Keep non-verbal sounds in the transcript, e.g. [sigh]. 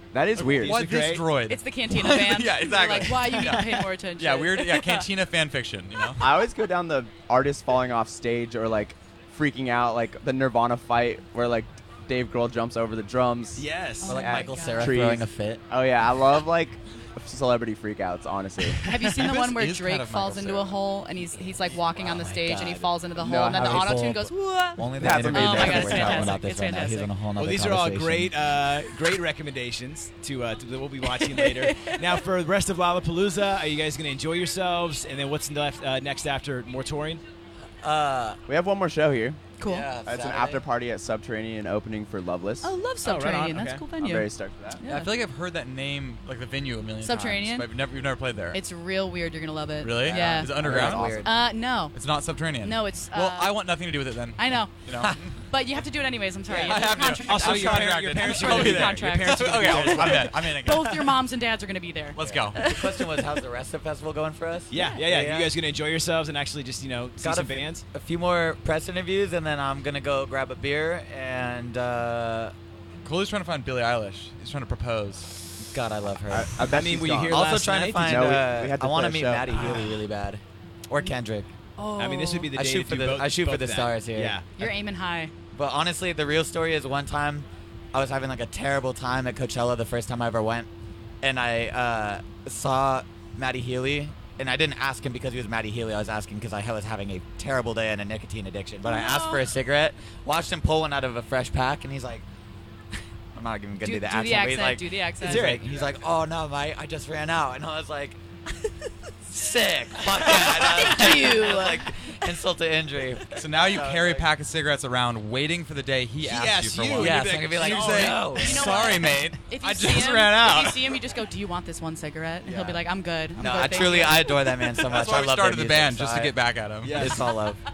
That is weird. Why These are this great. droid? It's the cantina band. Yeah, exactly. You're like, why you need Yeah. to pay more attention? yeah, weird. [laughs] Yeah, cantina fan fiction. You know. I always go down the artist falling off stage or like freaking out, like the Nirvana fight where like Dave Grohl jumps over the drums. Yes. Or like Oh my Michael God. Sarah Trees. throwing a fit. Oh yeah, I love like celebrity freakouts. Honestly, Have you seen the This one where is kind Drake of falls Michael into Cera. a hole and he's he's like walking on the my stage and he God. falls into the hole No, and then the I haven't. auto tune goes. Whoa. [laughs] Only the [laughs] That's interview amazing. Oh my that God, we're it's talking about fantastic. this It's right now. He's on a whole Well, nother these are all conversation. great, uh, great recommendations to uh, to what we'll be watching later. [laughs] now, for the rest of Lollapalooza, are you guys going to enjoy yourselves? And then what's left uh, next after more touring? Uh, we have one more show here. Cool. yeah, It's an Saturday. after party at Subterranean opening for Loveless. Oh, love Oh, right on, subterranean. That's okay. a cool I'm venue. very stoked for that. I feel like I've heard that name, like the venue, a million Subterranean? times. but I've never, we've never played there. It's real weird. You're gonna love it. really? Yeah. Is it underground? That's Weird. Uh, no. It's not subterranean. No, it's, well, uh, I want nothing to do with it then. I know, [laughs] You know. but you have to do it anyways. I'm sorry. You I have to have contract- to. Also, I'm your parent- contracted. your parents I'm are gonna be totally there. there. Your parents are gonna be okay, there. I'm in. I'm in again. Both your moms and dads are gonna be there. Let's go. The question was, how's the rest of the festival going for us? Yeah, yeah, yeah. Yeah, yeah. You guys going to enjoy yourselves and actually just you know see Got some a f- bands? A few more press interviews, and then I'm gonna go grab a beer. And uh, Cooley's trying to find Billie Eilish. He's trying to propose. God, I love her. I, I bet I mean, she's were you gone. here also last trying night, to did find. you- No, we- uh, we had to I want to play a meet show. Maddie Healy really bad, or Kendrick. Oh. I mean, this would be the I day shoot to for do the- both. I shoot for both the of them. stars here. Yeah. You're aiming high. But honestly, the real story is one time I was having like a terrible time at Coachella the first time I ever went, and I uh, saw Matty Healy. And I didn't ask him because he was Matty Healy. I was asking because I was having a terrible day and a nicotine addiction. But I asked No. for a cigarette, watched him pull one out of a fresh pack, and he's like, [laughs] I'm not even gonna do, Do- the do accent. the but he's accent, like, do the accent. He's like, he's like, oh no, mate, I just ran out, and I [laughs] was like, sick, fuck yeah. And I was Thank like- you. I was like insult to injury. So now you So it's carry like- a pack of cigarettes around, waiting for the day he, asks asks you for you. one. Yeah. Yes, I could be like, You oh say, no. know "Sorry, what? mate. If you I see just him, ran out." If you see him, you just go, "Do you want this one cigarette?" And He'll be like, "I'm good." I'm No, good, I thank truly you." I adore that man so much. That's why I we love started their the music, band so just to I- get back at him. Yeah. It's all [laughs] love.